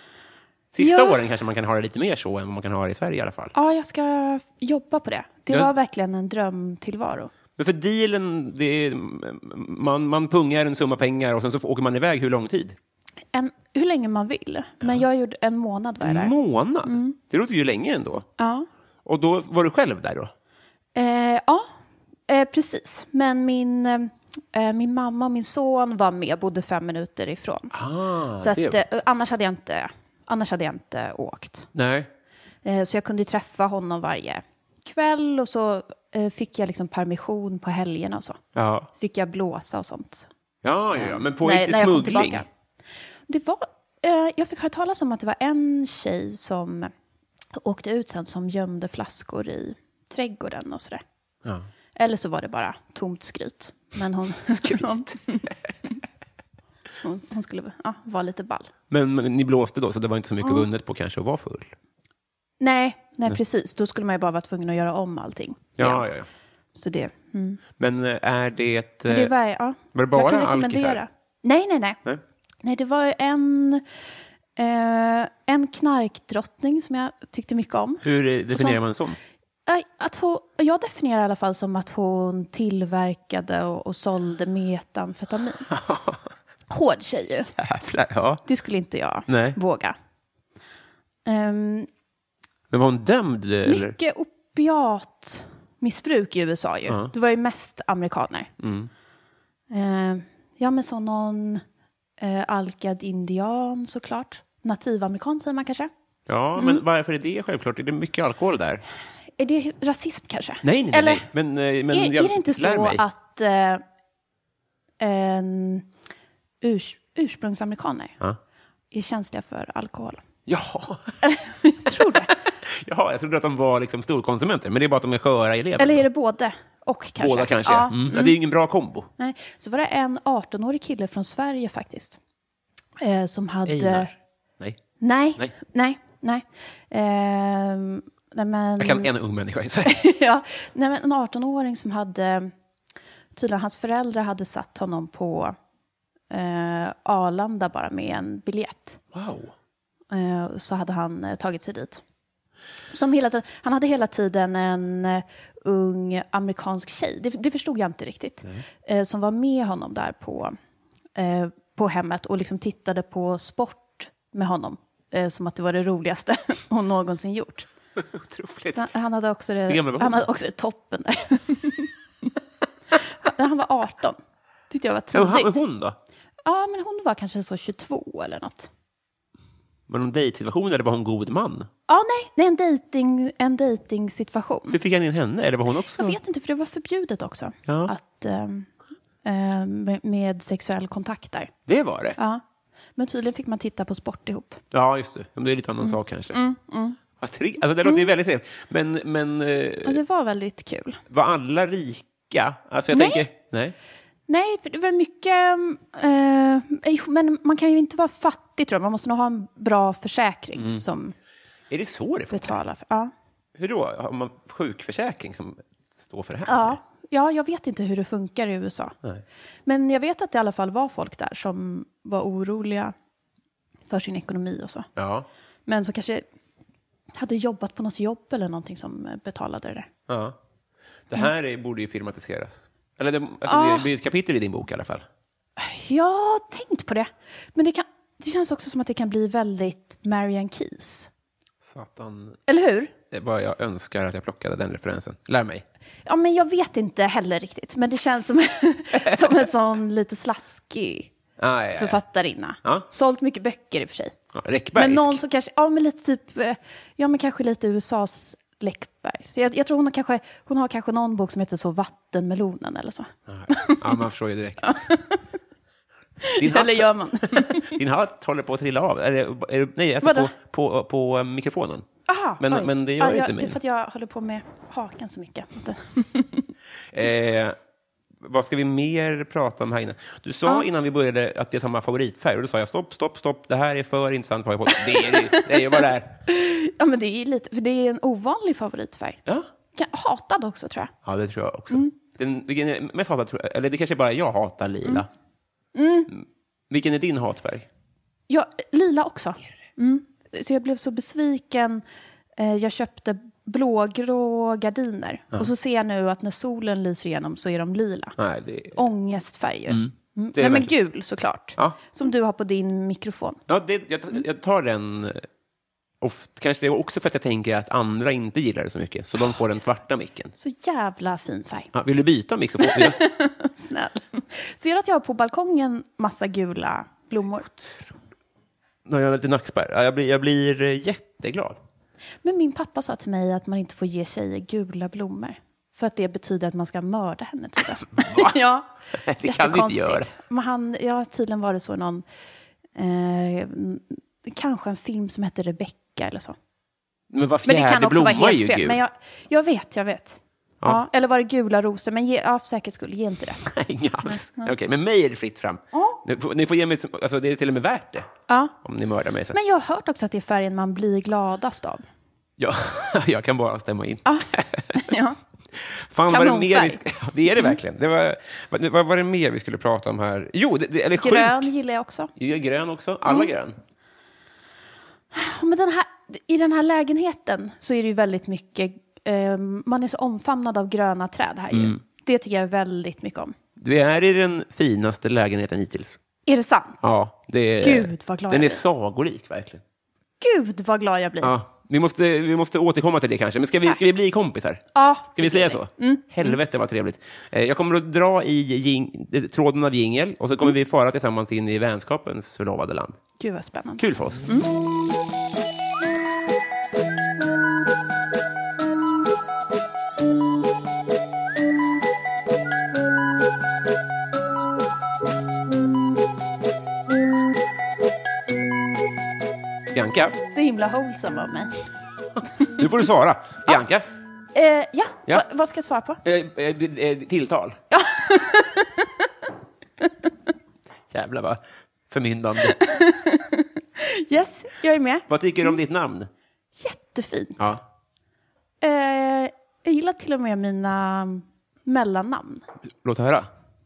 Sista Mm. Ja. åren kanske man kan ha det lite mer så än vad man kan ha det i Sverige i alla fall. Ja, jag ska jobba på det. Det Ja. var verkligen en drömtillvaro. Men för dealen, det är, man, man pungar en summa pengar och sen så åker man iväg hur lång tid? En, hur länge man vill. Men jag gjorde en månad var jag En där. Mm. månad? Det låter ju länge ändå. Ja, Och då var du själv där då? eh, ja. Eh, precis. Men min, eh, min mamma och min son var med, bodde fem minuter ifrån. Ah, så att, det- eh, annars, hade jag inte, annars hade jag inte åkt. Nej. Eh, Så jag kunde ju träffa honom varje kväll och så eh, fick jag liksom permission på helgerna och så. Ja. Fick jag blåsa och sånt. Ja, ja, ja. men pågick När- det när jag kom smuggling? tillbaka. Det var, eh, jag fick höra talas om att det var en tjej som åkte ut sen som gömde flaskor i trädgården och sådär. Ja. Eller så var det bara tomt skryt. Men hon, skryt. hon, hon skulle ja, vara lite ball. Men, men ni blåste då, så det var inte så mycket vunnet på kanske att vara full? Nej, nej, precis. Då skulle man ju bara vara tvungen att göra om allting. Ja, ja, ja. Så det, mm. Men eh, är det... Men det var, ja. Var det bara jag kan alkisar? rekommendera. Nej, nej, nej. Nej. Nej, det var en, eh, en knarkdrottning som jag tyckte mycket om. Hur eh, definierar som- man det som? Eh, Att hon, jag definierar i alla fall som att hon tillverkade och, och sålde metamfetamin. Hård tjej ju. Jävlar, ja. Det skulle inte jag Nej. våga. Ehm, Men var hon dömd? Eller? mycket opiatmissbruk i USA ju. Det var ju mest amerikaner. Mm. Eh, ja, men så någon eh, alkad indian såklart. Nativamerikan säger man kanske. Ja, Mm. men varför är det självklart? Är det mycket alkohol där? Är det rasism kanske? Nej, nej, nej. Eller, nej. Men, eh, men är, jag är det inte lär så mig. att eh, en urs, ursprungsamerikaner Ja. är känsliga för alkohol? Ja. jag tror det. Jaha, jag trodde att de var liksom storkonsumenter, men det är bara att de är sköra elever. Eller är det både och kanske? Båda kanske. Ja. Mm. Ja, det är ju ingen bra kombo. Nej, så var det en 18-årig kille från Sverige faktiskt. Eh, som hade... Einar. Nej. Nej, Nej. nej, nej. nej. Ehm, nej men, Jag kan en ung människa i Sverige. ja, nej men en 18-åring som hade... Tydligen hans föräldrar hade satt honom på eh, Arlanda bara med en biljett. Wow. Eh, och så hade han eh, tagit sig dit. Som hela tiden, han hade hela tiden en eh, ung amerikansk tjej, det, det förstod jag inte riktigt, eh, som var med honom där på, eh, på hemmet och liksom tittade på sport med honom eh, som att det var det roligaste hon någonsin gjort. Otroligt. Så han, han hade också det, gammal var hon? han hade också det toppen där. han, han var 18, tyckte jag var Ja, han- tidigt. hon då? Ja, men hon var kanske så 22 eller något. Var det någon dejtsituation eller var hon god man? Ja, nej, nej en dating, en datingsituation. Hur fick han in henne? Eller var hon också... Jag vet inte, för det var förbjudet också Ja. att, ehm, eh, med, med sexuell kontakt där. Det var det? Ja. Men tydligen fick man titta på sport ihop. Ja, just det. Men det är lite Mm. annan sak kanske. Vad tre... Alltså, det låter ju väldigt trevligt. Men, men eh, Ja, det var väldigt kul. var alla rika? Alltså, jag Nej. tänker... Nej. Nej, för det var mycket... ehm, eh, jo, men man kan ju inte vara fattig, tror jag. Man måste nog ha en bra försäkring Mm. som Är det så det funkar? betalar för... Ja. Hur då? Har man sjukförsäkring som står för det här? Ja. ja, jag vet inte hur det funkar i USA. Nej. Men jag vet att det i alla fall var folk där som var oroliga för sin ekonomi och så. Ja. Men som kanske hade jobbat på något jobb eller någonting som betalade det. Ja. Det här är, borde ju filmatiseras. Eller det, alltså, Mm. Ah. det blir ett kapitel i din bok i alla fall. Jag har tänkt på det. Men det, kan, det känns också som att det kan bli väldigt Marianne Keys. Satan. Eller hur? Det var jag önskar att jag plockade den referensen. Lär mig. Ja, men jag vet inte heller riktigt. Men det känns som, som en sån lite slaskig Ah, ja, ja, ja. författarinna. Ja. Sålt mycket böcker i och för sig. Ja, Räckbergsk. Men någon som kanske, ja men lite typ, eh, ja men kanske lite USAs Läckbergs. Jag, jag tror hon har, kanske, hon har kanske någon bok som heter så Vattenmelonen eller så. Ah, Ja, man förstår ju direkt. Din hatt, Eller gör man? din hatt håller på att trilla av. Är det, är det, nej, alltså på, Vadå? på, på eh, mikrofonen. Aha, Men- oj. men det gör Ja, ju jag, inte Det är mig. för att jag håller på med hakan så mycket. Eh, vad ska vi mer prata om här inne? Du sa innan vi började att vi har samma favoritfärg. Och då sa jag stopp, stopp, stopp. Det här är för intressant. För jag på. Det är det ju. Det är ju bara det här. Ja men det är ju lite, för det är en ovanlig favoritfärg. Ja. Kan- Hatad också tror jag. Ja, det tror jag också. Mm. Den, vilken är mest hatad, tror jag, eller det kanske är bara jag hatar lila. Mm. Vilken är din hatfärg? Ja, lila också. Mm. Så jag blev så besviken. Eh, Jag köpte blågrå gardiner. Och så ser jag nu att när solen lyser igenom så är de lila. Nej, det, Ångestfärger. Mm. Det är Nej, men verkligen- gul såklart. Ja. Som du har på din mikrofon. ja, det, jag, jag tar den eh, oft. Kanske det är också för att jag tänker att andra inte gillar det så mycket, så de får den svarta micken. Så jävla fin färg. Ja, vill du byta mick så får du. Snäll. Ser du att jag har på balkongen massa gula blommor? Nu har jag lite nackspärr. Ja, Jag blir, jag blir eh, jätteglad. Men min pappa sa till mig att man inte får ge tjejer gula blommor. För att det betyder att man ska mörda henne tydligen. ja, Det kan vi inte jättekonstigt. göra. Men han, ja, tydligen var det så i någon, eh, kanske en film som hette Rebecca eller så. Men var Men det kan fjärde också blomma vara är ju helt fel. gul. Men jag, jag vet, jag vet. Ja. eller var det gula rosor? Men ge, ja, för säkerhets skull, ge inte det. Nej, inga alls. Mm, Okej, men mig är det fritt fram. Ni, får, ni får ge mig, som- alltså, det är till och med värt det. Ja. Om ni mördar mig sen. Men jag har hört också att det är färgen man blir gladast av. Ja, jag kan bara stämma in. Ja. ja. Fan, var det, mer vi, Kanonfärg. sk- ja, det är det verkligen. Det var, vad, vad var det mer vi skulle prata om här? Jo, det, det, eller sjuk. Grön Mm. gillar jag också. Ja, grön också. Alla grön. Ja, men den här, I den här lägenheten så är det ju väldigt mycket, eh, man är så omfamnad av gröna träd här ju. Mm. Det tycker jag väldigt mycket om. Du är i den finaste lägenheten hittills. Är det sant? Ja, det är, Gud, vad glad Den jag är blir. sagolik, verkligen. Gud vad glad jag blir. Ja, vi, måste, vi måste återkomma till det kanske. Men ska vi, ska vi bli kompisar? Ja, Ska vi det säga blir Mm. så? Helvete vad trevligt. Eh, Jag kommer att dra i jing, eh, tråden av jingel och så kommer Mm. vi fara tillsammans in i vänskapens förlovade land. Gud vad spännande. Kul för oss. Bianca, Så himla wholesome av mig. nu får du svara. Bianca, Eh, ja, Ja. Va, vad ska jag svara på? eh, eh, eh, tilltal. Jävlar vad förmyndande. Yes, jag är med. Vad tycker du om ditt namn? Jättefint. Ja. Eh, jag gillar till och med mina mellannamn. Låt höra.